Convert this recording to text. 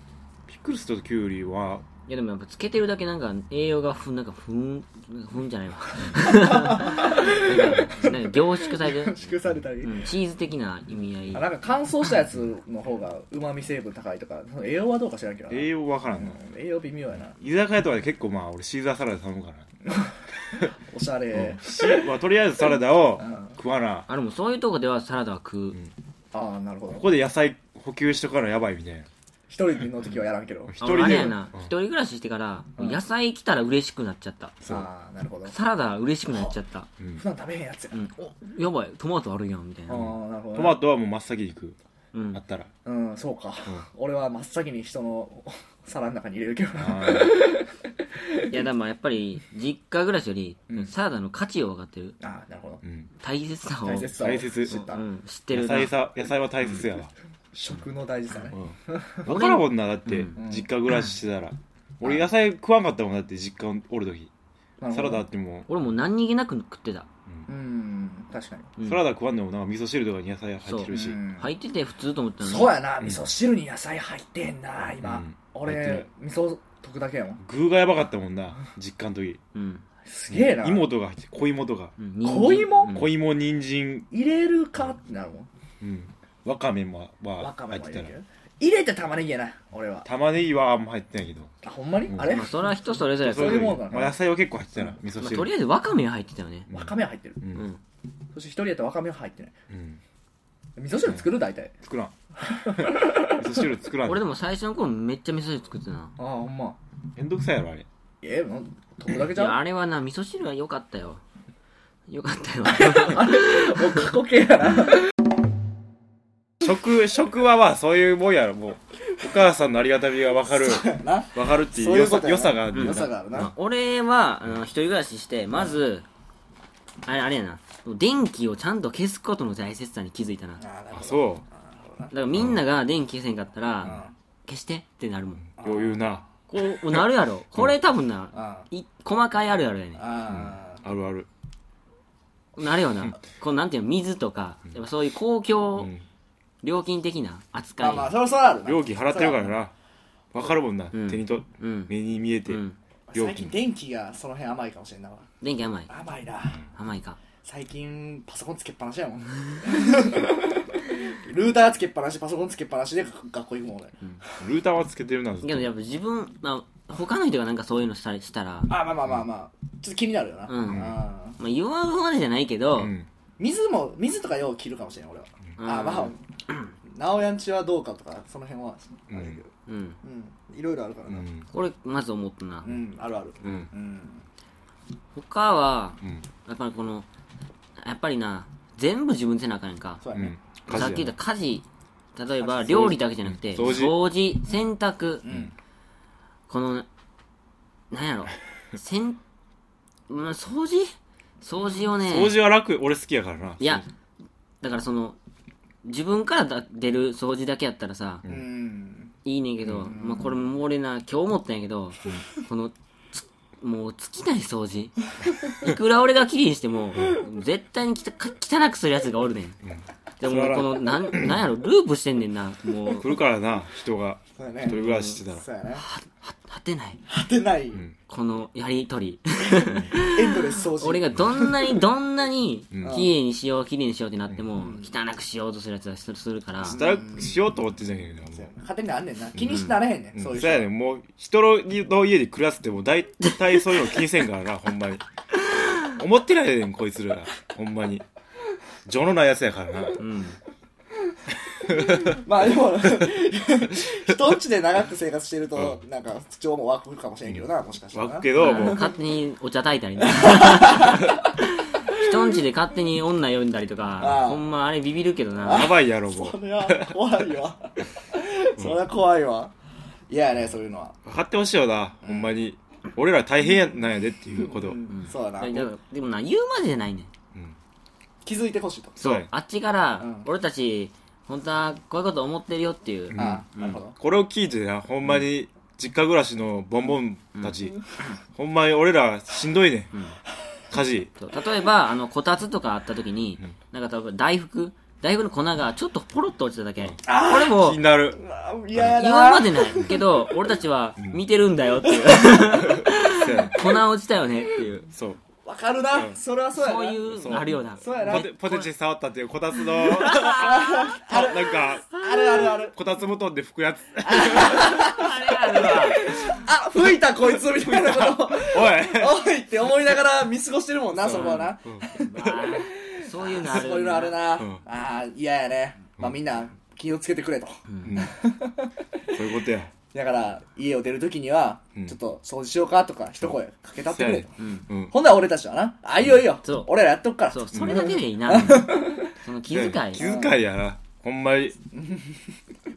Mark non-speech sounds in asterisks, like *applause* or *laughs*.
ピクルスときゅうりはいやでもやっぱつけてるだけなんか栄養がふんなんかふんふんじゃないわなんかなんか凝縮され *laughs* てる、縮されたり、うん、チーズ的な意味合いあなんか乾燥したやつの方がうまみ成分高いとかその栄養はどうか知らんけどな栄養わからんな、うん栄養微妙やな居酒屋とかで結構まあ俺シーザーサラダ頼むからな、おしゃれ、しまあ、とりあえずサラダをうん食わなあれもそういうとこではサラダは食う、んああなるほどここで野菜補給しとかなやばいみたいな一人の時はやらんけど一あ人あれでやな、うん一人暮らししてから、うん野菜来たら嬉しくなっちゃったそうああなるほどサラダ嬉しくなっちゃった、うん普段食べへんやつや、うん、おやばいトマトあるやんみたいな、うああなるほどなトマトはもう真っ先に食う、あんっ、たらうんそうか、俺は真っ先に人の *laughs* 皿の中に入れるけど *laughs* なあーいやでもやっぱり実家暮らしより、うんサラダの価値を分かってるああなるほどうん大切さを大切さを大切知った、うん、知って野るな菜さ野菜は大切やわ、食の大事さね、うん、分からんもんなだって、うん実家暮らししてたら、俺野菜食わんかったもんだって実家おる時なるサほラどダあっても、俺もう何気なく食ってた、うん確かにうんサラダ食わんでもなんか味噌汁とかに野菜入ってるし、うん入ってて普通と思ったのにそうやな味噌汁に野菜入ってんな今、うん入っ俺てる味噌溶くだけやもん具がやばかったもんな実家の時うん、すげえな妹が入って小芋とか、うん、 *laughs* 人参小芋うん小芋人参、入れるかってなるもんうん、わかめもわはかめ入っもて入たれるけらど入れて玉ねぎやな俺は玉ねぎはあんま入ってないけどあほんまに、うんあれまあそれは人それぞれやけそうどいうもんだなまあ、野菜は結構入ってたら味噌まあ、汁、とりあえずわかめは入ってたよねわかめは入ってる、う、うんんそして一人やったらわかめは入ってないうん、味噌汁作る大体作らん *laughs* 味噌汁作らん俺でも最初の頃めっちゃ味噌汁作ってたなああほんまめんどくさいやろあれえー、なん溶くだけいじゃんやあれはな味噌汁は良かったよ良かったよ *laughs* もう過去形やな食食はまあそういうもんやろもうお母さんのありがたみが分かるな分かるっていそううい良うこさとやな良さがある良さがあるな、まあ俺はあの一人暮らししてまずあれあれやな電気をちゃんと消すことの大切さに気づいたなだかあなるあほどそらみんなが電気消せんかったら消してってなるもんう余裕なこうなるや *laughs* ろこれ多分なあい細かいあるやろやねああるあるなるよなこうなんていうの水とかやっぱそういう公共ん料金的なま扱あまあいそろそろあるな料金払ってるからな分かるもんな、うん手にとうん目に見えて、うん料最近金電気がその辺甘いかもしれんないわ電気甘い甘いな甘いか *laughs* 最近パソコンつけっぱなしやもんルーターつけっぱなしパソコンつけっぱなしで学校行くもん俺ルーターはつけてるなずっとけどやっぱ自分、まあ、他の人がなんかそういうのしたりしたら、あまあまあまあまあちょっと気になるよな、うんあーまあ、弱うまでじゃないけど、うん水も水とかよう切るかもしれない俺は、うんあーまあ直哉んちはどうかとかその辺はうんあれだけどうん、うんいろいろあるからうなうん、んこれまず思ったな、あるあるうん、うん他はうんやっぱりこのやっぱりな全部自分でせなあかんやんかそうやうねんさっき言った家家事例えば家事料理だけじゃなくて掃掃除除洗濯、うんこのな *laughs* んやろせん、うん、掃除掃除をね事や掃除は楽俺好きやからないやだからその自分からだ出る掃除だけやったらさ、うん、いいねんけど、まあ、これも俺な今日思ったんやけど、このつもう尽きない掃除 *laughs* いくら俺がきれいにしても、絶対にきたか汚くするやつがおるねん、でそもらこのなんなんやろループしてんねんなもう来るからな人がそうや一人ね暮らししてたらそうやね果てない果てない、んこのやりとりエンドレス掃除俺がどんなにどんなにうんきれいにしようきれいにしようってなっても、汚くしようとするやつがするするから働くしようと思ってんじゃんけどなもうそうやね勝手にあんねんな気にしてなれへんねん、うんそういうそうやねんもう人の家で暮らすってもう大 *laughs* 体そういうの気にせんからなほんまに思ってないねんこいつらほんまに情のないやつやからなうんまあでも *laughs* 人んちで長く生活してると、なんか不調も湧くかもしれんけどなもしかしたら湧なくけどもう勝手にお茶炊いた *laughs* りね人んちで勝手に女呼んだりとあかあほんまあれビビるけどなやばいやろもそうれは怖いわそれは怖いわ嫌やねそういうのは分かってほしいよなほんまに俺ら大変やなんやでっていうことうんそうだなだからでもな言うまでじゃないねん気づいてほしいとそうやねんあっちからうん俺たち本当はこういうこと思ってるよっていう、ああなるほどこれを聞いてなほんまに実家暮らしのボンボンたちほんまに俺らしんどいねん家事そう例えばあのこたつとかあった時に、なんか多分大福大福の粉がちょっとポロッと落ちただけ、これも気になるああ嫌や言わんなまでないけど俺たちは見てるんだよって *laughs* いうそうやねん粉落ちたよねっていうそうわかるなそれはそうやなそういうのあるよなそうやなポテポテチ触ったっていうこた *laughs* つのなんかあるあるあるこたつ布団で拭 *laughs* くやつあれあるわあ吹いたこいつみたいなことおいおいって思いながら見過ごしてるもんなそこはなまあそういうのあそるういうのあるなあんあ嫌やねまあみんな気をつけてくれとそういうことやだから家を出るときにはうんちょっと掃除しようかとか一声かけたってくれとうんうんほんなら俺たちはなあいいよいいよそう俺らやっとくからそうそれだけでいいな、 *laughs* その気遣い気遣いやなほんまに